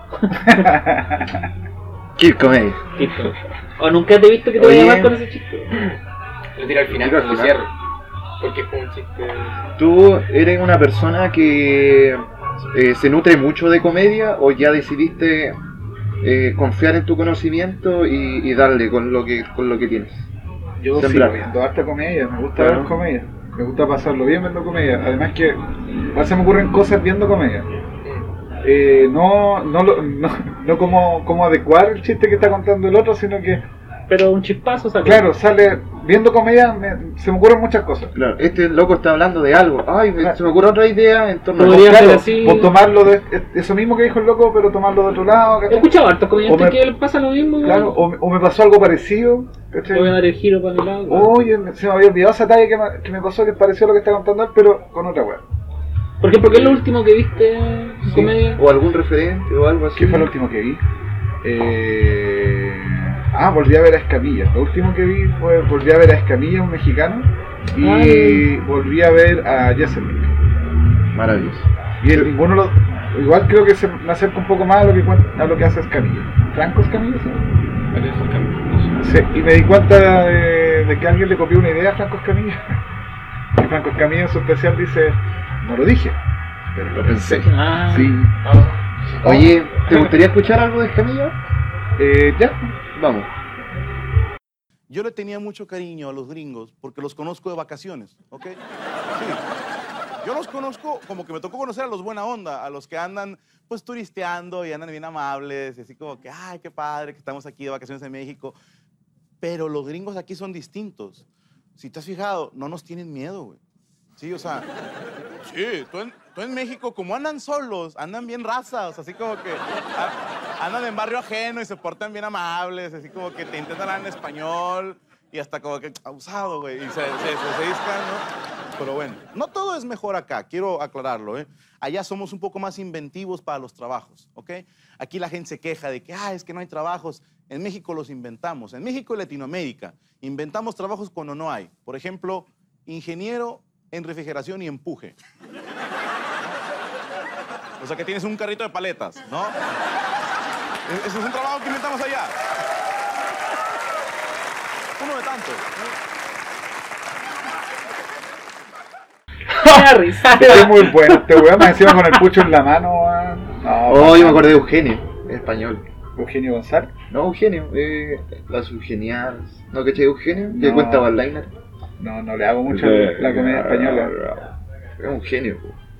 Kid Comedia. Listo. ¿O nunca te he visto que te voy Oye. a llamar con ese chiste? Lo tiré al final Tiro al como final. cierre. Porque es como un chiste. ¿Tú eres una persona que eh, se nutre mucho de comedia o ya decidiste eh, confiar en tu conocimiento y, y darle con lo que con lo que tienes? Yo Sembrar. sí, viendo harta comedia, me gusta Claro. ver comedia, me gusta pasarlo bien viendo comedia. Además que igual se me ocurren cosas viendo comedia. Mm. Eh, no no, lo- no, no como, como adecuar el chiste que está contando el otro, sino que, Pero un chispazo salió. claro, sale viendo comedia, me- se me ocurren muchas cosas. Claro, este loco está hablando de algo. Ay, me- Claro. se me ocurre otra idea en torno Podría a ser Claro, así. Por tomarlo de eso mismo que dijo el loco, pero tomarlo de otro lado, He ¿cachai? escuchado hartos comediantes O me- que les pasa lo mismo. Claro, o, me- o me pasó algo parecido, Le voy a ¿cachai? dar el giro para mi lado. Oye, me- se me había olvidado esa talla que me, que me pasó que pareció lo que está contando él, pero con otra weá. Por ejemplo, ¿qué es lo último que viste en Sí. comedia? o algún referente o algo así. ¿Qué fue lo último que vi? Eh, Ah, volví a ver a Escamilla. Lo último que vi fue volví a ver a Escamilla, un mexicano, y Ay. volví a ver a Jesselnik. Maravilloso. Y el- ninguno lo- Igual creo que se me acerca un poco más a lo que, cuen- a lo que hace Escamilla. ¿Franco Escamilla? Sí. Pero es el camino. Sí, y me di cuenta de, de que alguien le copió una idea a Franco Escamilla. Y Franco Escamilla en su especial dice, no lo dije, pero lo pensé. Ah, Sí. Ah. Oye, ¿te gustaría escuchar algo de Escamilla? Eh, ya, Vamos. Yo le tenía mucho cariño a los gringos porque los conozco de vacaciones, ¿ok? Sí. Yo los conozco como que me tocó conocer a los buena onda, a los que andan pues turisteando y andan bien amables, y así como que, ay, qué padre que estamos aquí de vacaciones en México. Pero los gringos aquí son distintos. Si te has fijado, no nos tienen miedo, güey. Sí, o sea, sí, tú en, tú en México como andan solos, andan bien razas, así como que a- andan en barrio ajeno y se portan bien amables, así como que te intentan hablar en español y hasta como que abusado, güey, y se, se, se- se discan, ¿no? Pero bueno, no todo es mejor acá, quiero aclararlo, ¿eh? Allá somos un poco más inventivos para los trabajos, ¿ok? Aquí la gente se queja de que, ah, es que no hay trabajos. En México los inventamos, en México y Latinoamérica inventamos trabajos cuando no hay. Por ejemplo, ingeniero en refrigeración y empuje. O sea que tienes un carrito de paletas, ¿no? E- Ese es un trabajo que inventamos allá. Uno de tantos. qué risa. es muy bueno. Este Te voy a encima con el pucho en la mano. ah. No, Oh, yo me acordé de Eugenio, español. Eugenio González. No, Eugenio, eh, las Eugeniadas. ¿No caché Eugenio? ¿Qué No. cuenta Barliner? No, no le hago mucho la comedia española. Es un genio. po.